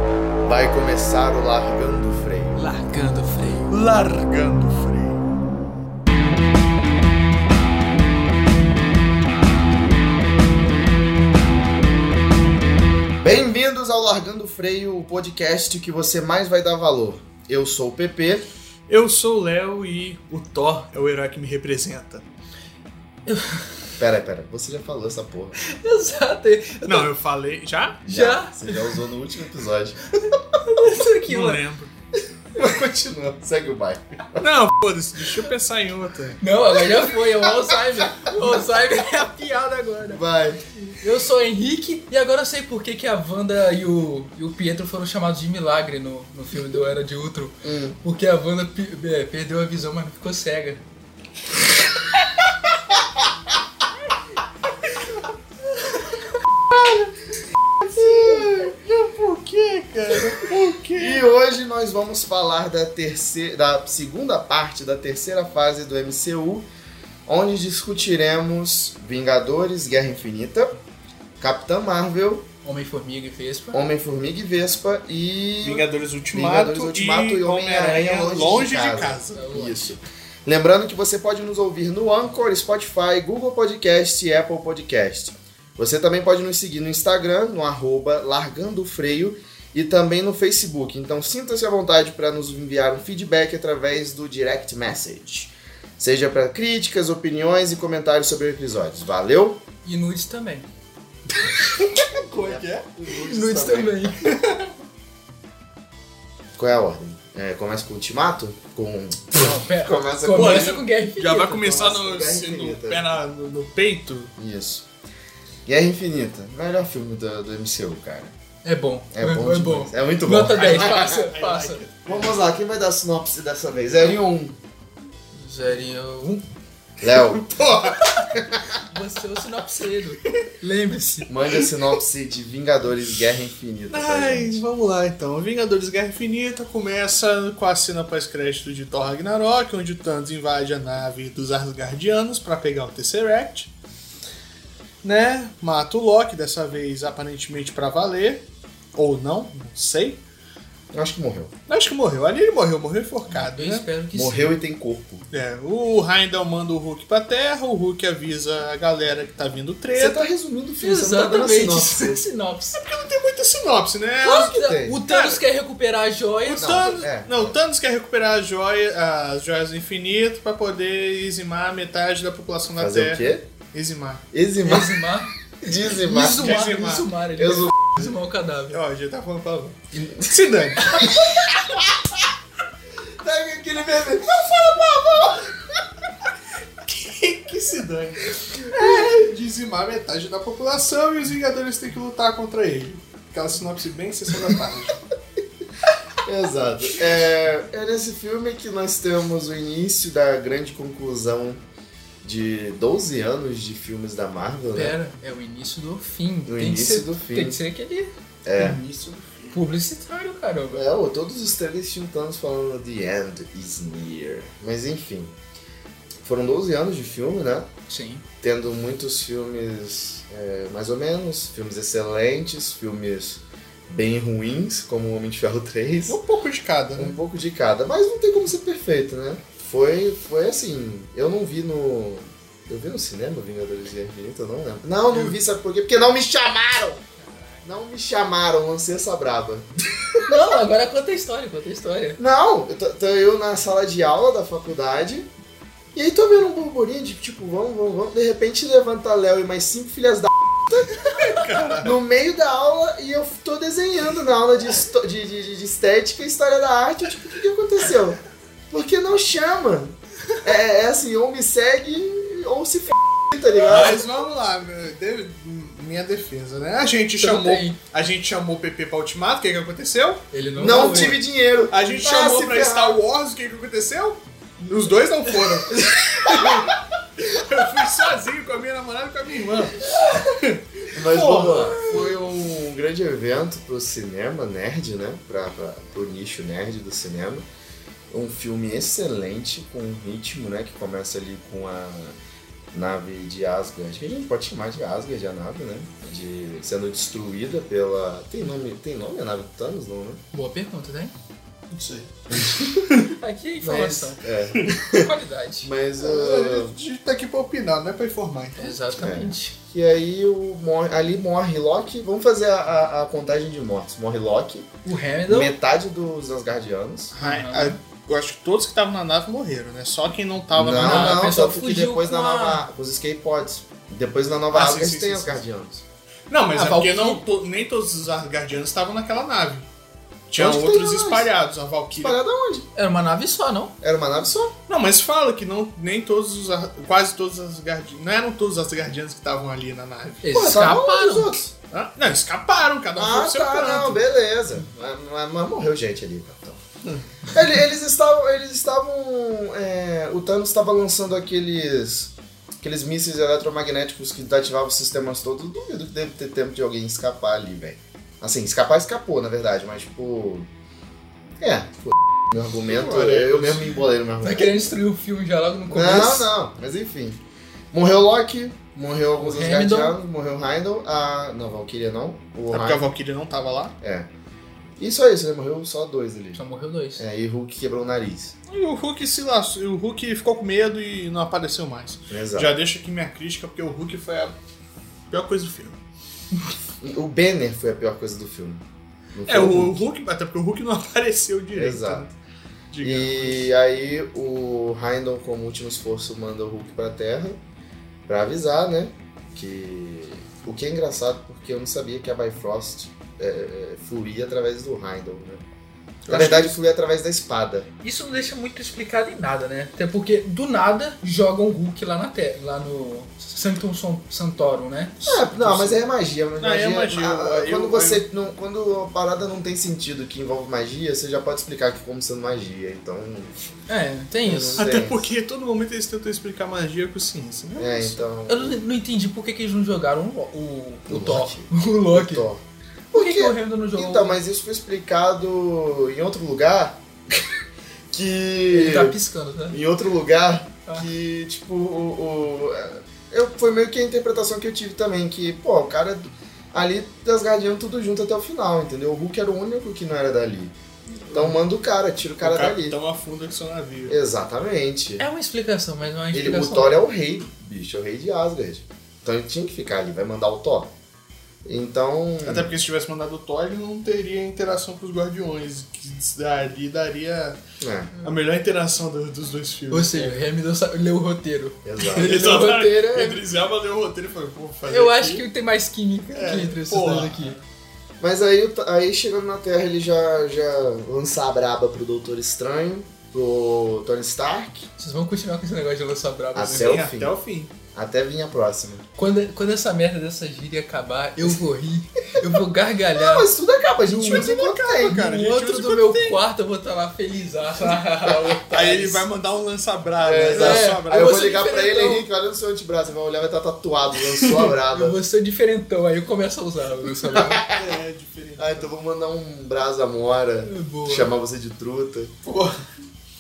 Vai começar o Largando o Freio. Largando o freio. Largando o Freio. Bem-vindos ao Largando o Freio, o podcast que você mais vai dar valor. Eu sou o PP. Eu sou o Léo e o Thor é o herói que me representa. Pera, pera, você já falou essa porra. Exato. Eu Não, eu falei. Já? Já? Você já usou no último episódio. tô isso aqui, não mano. lembro. Mas continua, segue o baile. Não, foda-se, deixa eu pensar em outra. Não, agora já foi, é o Alzheimer. O Alzheimer é a piada agora. Vai. Eu sou o Henrique e agora eu sei por que, que a Wanda e o, e o Pietro foram chamados de milagre no, no filme do Era de Ultron. Hum. Porque a Wanda pe- é, perdeu a visão, mas não ficou cega. E hoje nós vamos falar da, terceira, da segunda parte da terceira fase do MCU, onde discutiremos Vingadores, Guerra Infinita, Capitã Marvel, Homem-Formiga e Vespa. Homem-Formiga e Vespa e. Vingadores Ultimato, Vingadores Ultimato e e Homem-Aranha Longe, de casa. Isso. Lembrando que você pode nos ouvir no Anchor, Spotify, Google Podcast e Apple Podcast. Você também pode nos seguir no Instagram, no arroba Largando o Freio, e também no Facebook. Então sinta-se à vontade para nos enviar um feedback através do Direct Message. Seja para críticas, opiniões e comentários sobre episódios. Valeu! E nudes também. Qual é? Nudes também. Qual é a ordem? É, começa com o Ultimato? Com... Não, pera. Começa com- Começa com Guerra Infinita. Já vai começar no, Guerra se- no Infinita. pé na- no, no peito? Isso. Guerra Infinita. Melhor filme do, do MCU, cara. É bom. É bom é demais. bom. É muito bom. Nota 10, passa, passa. Vamos lá, quem vai dar a sinopse dessa vez? É um. Zerinha 1. Léo, Você é o sinopseiro. Lembre-se. mande a sinopse de Vingadores Guerra Infinita Tá pra Mas gente. vamos lá então. Vingadores Guerra Infinita começa com a cena pós-crédito de Thor Ragnarok, onde o Thanos invade a nave dos Asgardianos para pegar o Tesseract. Né? Mata o Loki, dessa vez aparentemente para valer. Ou não, não sei. Eu acho que morreu. Acho que morreu. Ali ele morreu, morreu enforcado, Eu né? espero que sim. Morreu e tem corpo. É, o Heimdall manda o Hulk pra terra, o Hulk avisa a galera que tá vindo Você treta. tá resumindo o filme, você não Exatamente. tá dando a sinopse. sinopse. Não tem muita sinopse, né? Claro que tem. O Thanos quer recuperar a joia. O Thanos, é. não, o Thanos quer recuperar a joia, as joias do infinito pra poder dizimar metade da população da Fazer o Terra. quê? Dizimar. Eximar. Exumar. Dizimar. Exumar. Exumar. Exumar. Ele Exu- vai exumar o cadáver. Ó, já tá falando palavrão. Se dane. Sabe aquele meme? que se dane. É, dizimar metade da população e os Vingadores têm que lutar contra ele. Aquela sinopse bem sessão da tarde. Exato. É, é nesse filme que nós temos o início da grande conclusão de 12 anos de filmes da Marvel, né? Pera, é o início do fim. No tem que início ser, do fim. Tem que ser aquele É. início publicitário, caramba. É, ô, todos os trailers tinham Thanos falando The End is Near. Mas enfim. Foram 12 anos de filme, né? Sim. Tendo muitos filmes é, mais ou menos, filmes excelentes, filmes bem ruins, como Homem de Ferro 3. Um pouco de cada, né? Um pouco de cada, mas não tem como ser perfeito, né? Foi, foi assim, eu não vi no. Eu vi no cinema Vingadores Guerra Infinita, eu não lembro. Não, não vi, sabe por quê? Porque não me chamaram! Não me chamaram, lancei essa braba. Não, agora conta a história, conta a história. Não, eu tô, tô eu na sala de aula da faculdade. E aí tô vendo um burburinho de tipo, vamos, vamos, vamos. De repente levanta Léo e mais cinco filhas da puta no meio da aula e eu tô desenhando na aula de, histó- de, de- de- de estética e história da arte. Eu, tipo, o que, que aconteceu? Porque não chama. É, é assim, ou me segue ou se f, tá ligado? Mas vamos lá, meu- de- minha defesa, né? A gente Então chamou, tem. a gente chamou o PP pra Ultimato, o que que aconteceu? Ele não Não falou. tive dinheiro. A gente Ah, chamou se pra ferrar. Star Wars, o que que aconteceu? Os dois não foram. Eu fui sozinho com a minha namorada e com a minha irmã. Mas Porra. vamos lá. Foi um grande evento pro cinema nerd, né? Pra, pra, pro nicho nerd do cinema. Um filme excelente, com um ritmo, né? Que começa ali com a, nave de Asgard, que a gente pode chamar de Asgard a nave, né? De, sendo destruída pela. Tem nome, tem nome a nave do Thanos, não, né? Boa pergunta, né? Não sei. Aqui é informação. É. Qualidade. Mas. A uh, gente tá aqui pra opinar, não é pra informar, então. Exatamente. que aí o, mor- ali morre Loki. Vamos fazer a, a- a contagem de mortes. Morre Loki, O Hamilton. metade dos Asgardianos. Ai, ai, eu acho que todos que estavam na nave morreram, né? Só quem não tava Não, na nave. a não, pessoa tanto que fugiu depois na com a- nova. com os skateboards. Depois na nova Ah, sim, Asgard sim, tem sim, os sim. Asgardianos. Não, mas Ah, é porque Valkyrie. não, to- nem todos os guardianos estavam naquela nave. Tinham Onde tem outros nós? espalhados, a Valkyrie. Espalhada onde? Era uma nave só, não? Era uma nave só. Não, mas fala que não, nem todos os. Ar- Quase todos os guardianos. Não eram todos os guardianos que estavam ali na nave. Eles Pô, tava onde os escaparam. outros? Ah, não, escaparam, cada um foi Ah, pro seu tá, não, canto. beleza. Mas, mas- mas morreu gente ali, capitão. Ele- eles estavam. Eles estavam. é, o Thanos estava lançando aqueles. Aqueles mísseis eletromagnéticos que desativavam os sistemas todos. Duvido que deve ter tempo de alguém escapar ali, velho. Assim, escapar escapou, na verdade, mas tipo. É, f- meu argumento, Olha, eu mesmo me embolei no meu Tá argumento. querendo destruir o filme já logo no Não, começo. não, mas enfim. Morreu Loki, morreu alguns dos Heimdall. guardianos, morreu Heindel, a. Não, Valkyria não. O É porque a Heimdall- Valkyrie não tava lá. é. E só isso, né? Morreu só dois ali. Só morreu dois. É, e o Hulk quebrou o nariz. E o Hulk se laçou, o Hulk ficou com medo e não apareceu mais. Exato. Já deixo aqui minha crítica, porque o Hulk foi a pior coisa do filme. O Banner foi a pior coisa do filme. Não foi É, o Hulk, até porque o Hulk não apareceu direito. Exato. né? Digamos. E aí o Heindel, como último esforço, manda o Hulk pra Terra pra avisar, né? Que. O que é engraçado, porque eu não sabia que a Bifrost é, é, fluía através do Heindel, né? Eu Na acho verdade, fluía através da espada. Isso não deixa muito explicado em nada, né? Até porque do nada jogam o Hulk lá na terra, lá no Sanctum Son- Santorum, né? É, não, mas é magia. Mas Não, é magia, magia, a- a- eu- quando eu- você. não- quando a parada não tem sentido que envolve magia, você já pode explicar que como sendo magia. Então. É, tem isso. Não Até tem. porque todo momento eles tentam explicar magia com ciência. Né? É, então. Eu não, não entendi por que, que eles não jogaram o, o, o, O Thor. Loki. O Loki. Thor. Por Porque- que, que o Hamilton não jogou? Então, mas isso foi explicado em outro lugar. que. Ele tá piscando, né? Em outro lugar Ah. que, tipo, o. o- é, eu, foi meio que a interpretação que eu tive também, que, pô, o cara. Ali das guardiãs tudo junto até o final, entendeu? O Hulk era o único que não era dali. Então manda o cara, tira o cara tá o tá- dali. capitão afunda com seu navio. Exatamente. É uma explicação, mas não é uma Ele, o explicação. Thor é o rei, bicho, é o rei de Asgard. Então ele tinha que ficar ali, vai mandar o Thor. Então. Até porque se tivesse mandado o Thor, ele não teria interação com os Guardiões, que ali daria É, a melhor interação do- dos dois Ou filmes. seja, o Hamilton sa- leu o roteiro. exato. Ele só leu o tá- roteiro, é- Idris Elba leu o roteiro e falou, pô, vou fazer Eu aqui. acho que tem mais química É, que entre esses porra. dois aqui. Mas aí, o Th- aí chegando na Terra, ele já, já lança a braba pro Doutor Estranho, pro Tony Stark, Vocês vão continuar com esse negócio de lançar braba. Ah, né? até o Vem fim. até o fim. até vir a próxima. Quando, quando essa merda dessa gíria acabar, eu vou rir, eu vou gargalhar. Mas tudo acaba, a gente Não, usa enquanto tem. cara, a no gente Um outro usa do quando meu É. tem. quarto eu vou estar lá feliz. Aí ele vai mandar um lança-braba. É, exato. lança-braba. Aí eu Eu vou sou ligar pra ele, diferentão. Henrique, olha no seu antebraço, ele vai olhar, vai estar tatuado, lançou a Eu braba. vou ser diferentão, aí eu começo a usar. Eu sou braba. É, diferente. Ah, então eu vou mandar um brasa mora, É Boa. chamar você de truta. Pô,